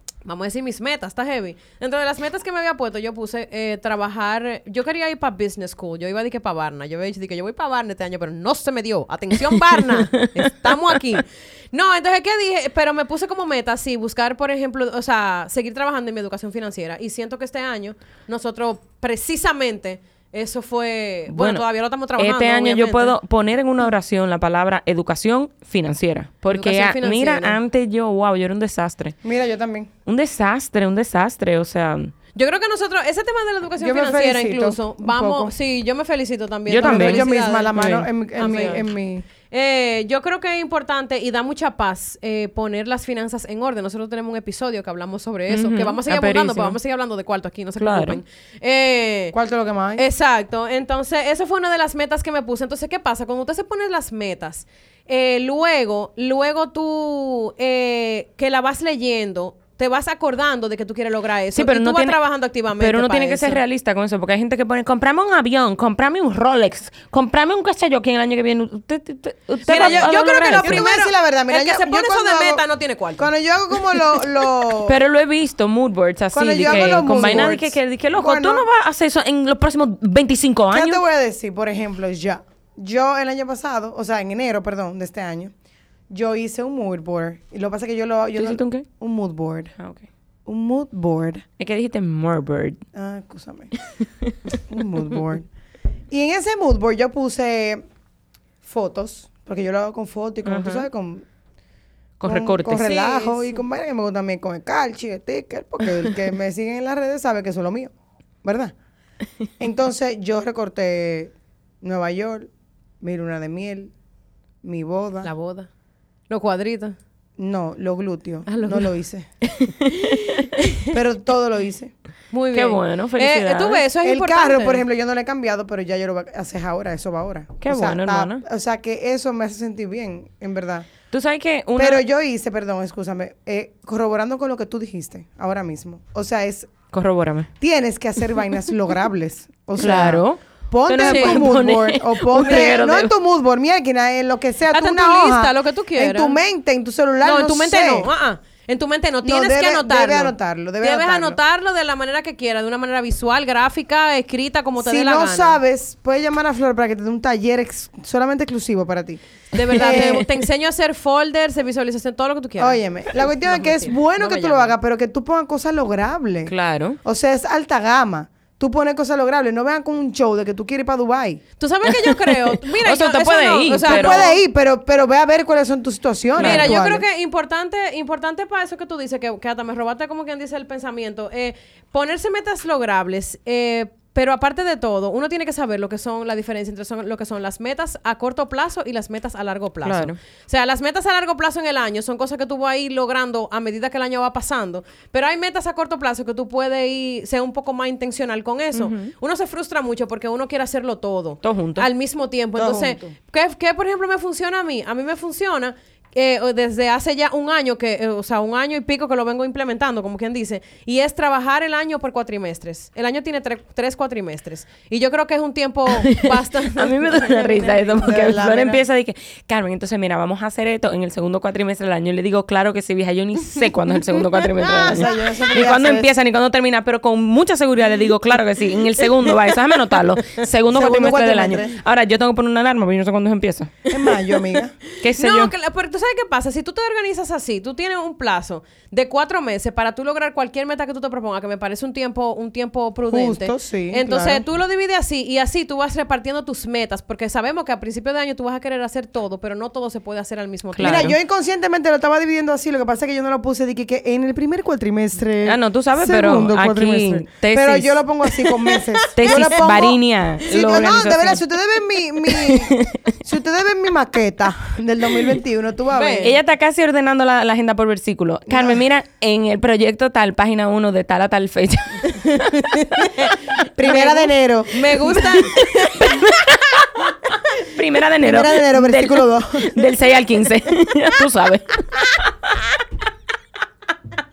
vamos a decir mis metas, está heavy. Dentro de las metas que me había puesto, yo puse eh, trabajar, yo quería ir para Business School, yo iba a que para Barna, yo había dicho que yo voy para Barna este año, pero no se me dio. Atención, Barna, estamos aquí. No, entonces, ¿qué dije? Pero me puse como meta, sí, buscar, por ejemplo, o sea, seguir trabajando en mi educación financiera. Y siento que este año nosotros precisamente... Eso fue. Bueno, todavía lo estamos trabajando. Este año yo obviamente. puedo poner en una oración la palabra educación financiera. Porque Educación ah, mira, financiera. antes yo, wow, yo era un desastre. Mira, yo también. Un desastre, un desastre. O sea, Yo creo que nosotros, ese tema de la educación Yo me financiera felicito incluso, un vamos, poco. sí, yo me felicito también. Yo Dame también. Yo felicidades. misma la mano Muy en, bien. en mi, Amén. en mi- Eh, yo creo que es importante y da mucha paz eh, poner las finanzas en orden. Nosotros tenemos un episodio que hablamos sobre eso, Ujú, que vamos a seguir abundando, aperísimo. pero vamos a seguir hablando de cuarto aquí, no se Claro. preocupen. Eh, ¿Cuál es lo que más hay? Exacto. Entonces, eso fue una de las metas que me puse. Entonces, ¿qué pasa? Cuando usted se pone las metas, eh, luego, luego tú eh, que la vas leyendo, te vas acordando de que tú quieres lograr eso. sí, pero y no tú vas tiene, trabajando activamente. Pero uno para tiene que ser eso. realista con eso, porque hay gente que pone, comprame un avión, comprame un Rolex, comprame un cachayo que el año que viene. Usted, usted- usted Mira, va yo- a yo creo lograr que lo eso. Yo te voy a decir la verdad. Mira, el que yo- se yo pone eso cuando de hago- meta no tiene cuarto. Cuando yo hago como lo... lo- Pero lo he visto, mood boards así, Cuando de yo hago que, los con mood vaina de boards, que, que- de que, loco, bueno. tú no vas a hacer eso en los próximos 25 Ya años. te voy a decir, por ejemplo, ya. Yo el año pasado, o sea, en enero, perdón, de este año, yo hice un mood board. Y lo que pasa es que yo lo... Yo ¿Tú no- hiciste un qué? Un mood board. Ah, ok. Un mood board. Es que dijiste Murbird. Ah, escúchame. un mood board. Y en ese mood board yo puse fotos, porque yo lo hago con fotos y con, tú sabes, con... Con recortes. Con relajo y con vaina que me gusta también con el calchi, el sticker, porque el que me sigue en las redes sabe que eso es lo mío, ¿verdad? Entonces yo recorté Nueva York, mi luna de miel, mi boda. La boda. Los cuadritos. No, los glúteos. Ah, los no lo hice. pero todo lo hice. Muy Qué bien. bueno, Eh, felicidades. tú ves, eso es el importante. carro, por ejemplo, yo no lo he cambiado, pero ya yo lo voy a hacer ahora, eso va ahora. Qué sea, bueno, está- hermana. O sea, que eso me hace sentir bien, en verdad. Tú sabes que una... Pero yo hice, perdón, escúchame, eh, corroborando con lo que tú dijiste ahora mismo. O sea, es Corrobórame. tienes que hacer vainas logrables. O sea, Claro. Ponte Tú no en puedes tu mood poner board o un ponte reguero no de- en tu mood board, mira, que nada, en lo que sea, Hasta tú en una tu hoja, lista, lo que tú En tu quieras. mente, en tu celular, no, en tu mente sé. no. ah, ah. En tu mente no, No, tienes debe- que anotarlo. debe anotarlo, debe Debes anotarlo. anotarlo de la manera que quieras, de una manera visual, gráfica, escrita, como te si dé la no gana. sabes, puedes llamar a Flor para que te dé un taller ex- solamente exclusivo para ti. De verdad, Eh, te, te enseño a hacer folders, de visualización, todo lo que tú quieras. Óyeme, la cuestión No, es que es mentira, bueno no que me tú lo llamen. hagas, pero que tú pongas cosas logrables. Claro. O sea, es alta gama. Tú pones cosas logrables, no vean con un show de que tú quieres ir para Dubai. ¿Tú sabes que yo creo? Mira, O sea, yo- te eso puede no, ir, o sea, Tú pero- puede ir. puedes ir, pero, pero ve a ver cuáles son tus situaciones. Mira, yo creo actuales. que importante, importante para eso que tú dices, que, que hasta me robaste como quien dice el pensamiento, eh, ponerse metas logrables, eh, pero aparte de todo, uno tiene que saber lo que son la diferencia entre son- lo que son las metas a corto plazo y las metas a largo plazo. Claro. O sea, las metas a largo plazo en el año son cosas que tú vas a ir logrando a medida que el año va pasando, pero hay metas a corto plazo que tú puedes ir, ser un poco más intencional con eso. Uno se frustra mucho porque uno quiere hacerlo todo. Todo junto. Al mismo tiempo. Todo Entonces, junto. ¿Qué, qué, por ejemplo, me funciona a mí? A mí me funciona eh, o desde hace ya un año, que, eh, o sea, un año y pico que lo vengo implementando, como quien dice, y es trabajar el año por cuatrimestres. El año tiene tre- tres cuatrimestres. Y yo creo que es un tiempo bastante... A mí me da una risa eso, De porque verdad, Flor mira. empieza a decir, Carmen, entonces mira, vamos a hacer esto en el segundo cuatrimestre del año. Y le digo, claro que sí, vieja, yo ni sé cuándo es el segundo cuatrimestre del Ah, o sea, año. yo no sabría ni cuándo hacer empieza, ni cuándo termina, pero con mucha seguridad le digo, claro que sí, en el segundo, va, eso déjame anotarlo. Segundo, Segundo cuatrimestre, del año. cuatrimestre. Ahora, yo tengo que poner una alarma, porque yo no sé cuándo eso empieza. Es mayo, amiga. ¿Qué sé no, yo? que la- porque tú sabes qué pasa. Si tú te organizas así, tú tienes un plazo de cuatro meses para tú lograr cualquier meta que tú te propongas, que me parece un tiempo, un tiempo prudente. Justo, sí, Entonces claro. tú lo divides así y así tú vas repartiendo tus metas, porque sabemos que a principio de año tú vas a querer hacer todo, pero no todo se puede hacer al mismo tiempo. Claro. Mira, yo inconscientemente lo estaba dividiendo así, lo que pasa es que yo no lo puse, dije que en el primer cuatrimestre. Ah, no, tú sabes, pero segundo aquí, cuatrimestre. tesis. Pero yo lo pongo así con meses. Tesis yo le pongo- Varinia, Sí, lo no, no, de organización. verdad, si ustedes ven mi, mi- si ustedes ven mi maqueta del 2021, tú vas a Ve. ver. Ella está casi ordenando la, la agenda por versículo. Carmen, mira, en el proyecto tal, página 1, de tal a tal fecha. Primera de enero. Eh, Me gusta, Primera de enero. Primera de enero, Del- versículo dos. Del 6 al 15. Tú sabes.